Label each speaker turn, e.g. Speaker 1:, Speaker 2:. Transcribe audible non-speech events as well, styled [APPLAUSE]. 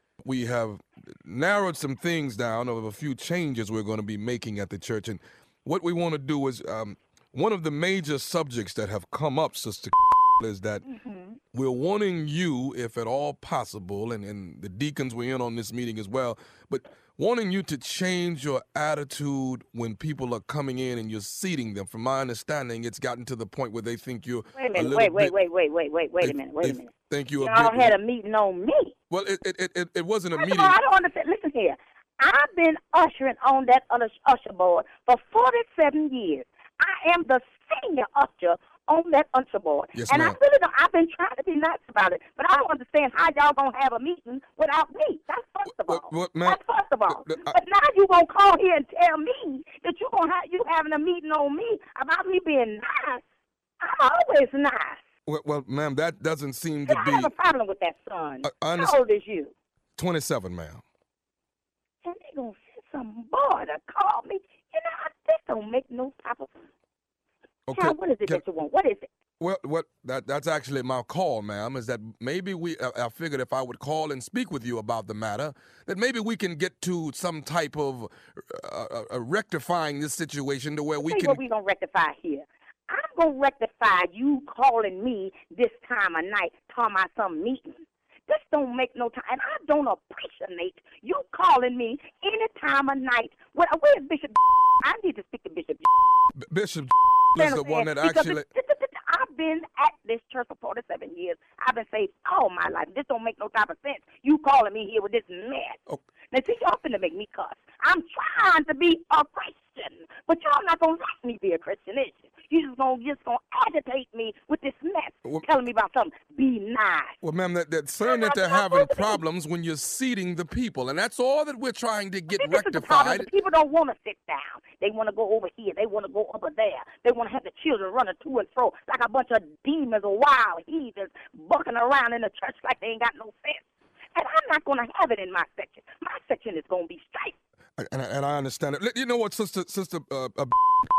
Speaker 1: we have narrowed some things down of a few changes we're going to be making at the church. And what we want to do is um, one of the major subjects that have come up, Sister, [LAUGHS] is that
Speaker 2: Mhm.
Speaker 1: We're wanting you, if at all possible, and, and the deacons were in on this meeting as well, but wanting you to change your attitude when people are coming in and you're seating them. From my understanding, it's gotten to the point where they think you're
Speaker 2: Wait a
Speaker 1: a
Speaker 2: minute.
Speaker 1: little
Speaker 2: Wait, wait,
Speaker 1: bit-
Speaker 2: wait, wait, wait, wait, wait
Speaker 1: they-
Speaker 2: a minute. Wait a
Speaker 1: they
Speaker 2: minute.
Speaker 1: Think you a
Speaker 2: Y'all
Speaker 1: bit-
Speaker 2: had a meeting on me.
Speaker 1: well, it it, it it wasn't a
Speaker 2: First
Speaker 1: meeting.
Speaker 2: of all, I don't understand. Listen here. I've been ushering on that us- usher board for 47 years. I am the senior usher on that usher board.
Speaker 1: Yes,
Speaker 2: and
Speaker 1: ma'am.
Speaker 2: I really don't, I've been trying to be nice about it, but I don't understand how y'all going to have a meeting without me. That's first of all.
Speaker 1: What- what, ma'am? uh,
Speaker 2: That's first of all.
Speaker 1: Th- th- I-
Speaker 2: but now you going to call here and tell me that you going to have, you having a meeting on me about me being nice. I'm always nice.
Speaker 1: Well, well, ma'am, that doesn't seem to
Speaker 2: I have a
Speaker 1: be
Speaker 2: problem with that son.
Speaker 1: I- I
Speaker 2: How
Speaker 1: understand-
Speaker 2: old is you?
Speaker 1: 27, ma'am.
Speaker 2: and they gonna send some boy to call me. You know, I- this don't make no type of.
Speaker 1: Okay.
Speaker 2: Child, what is it
Speaker 1: Oh, can-
Speaker 2: that you want? What is it?
Speaker 1: Well, what that that's actually my call, ma'am, is that maybe we I, I figured if I would call and speak with you about the matter, that maybe we can get to some type of uh, uh, uh, rectifying this situation to where we
Speaker 2: Tell you
Speaker 1: can
Speaker 2: what we gonna rectify here. I'm gonna rectify you calling me this time of night, talking about some meeting. This don't make no time, and I don't appreciate you calling me any time of night. What? Where's Bishop? I need to speak to Bishop.
Speaker 1: B- Bishop is
Speaker 2: That's
Speaker 1: the one that
Speaker 2: because
Speaker 1: actually
Speaker 2: it- I've been at this church for 47 years. I've been saved all my life. This don't make no type of sense. You calling me here with this mess.
Speaker 1: Oh.
Speaker 2: Now, see, y'all finna make me cuss. I'm trying to be a Christian, but y'all not gonna let me be a Christian, is you? You just gonna just gonna agitate me with this mess,
Speaker 1: Well-
Speaker 2: telling me about something. Be nice.
Speaker 1: well, ma'am, that, that's saying that they're having problems when you're seating the people, and that's all that we're trying to get
Speaker 2: See, this is the problem.
Speaker 1: rectified.
Speaker 2: The people don't want to sit down. They want to go over here. They want to go over there. They want to have the children running to and fro like a bunch of demons or wild heathens bucking around in the church like they ain't got no sense. And I'm not going to have it in my section. My section is going to be straight.
Speaker 1: and, I, and I understand it. Let- You know what, sister, sister, uh, uh,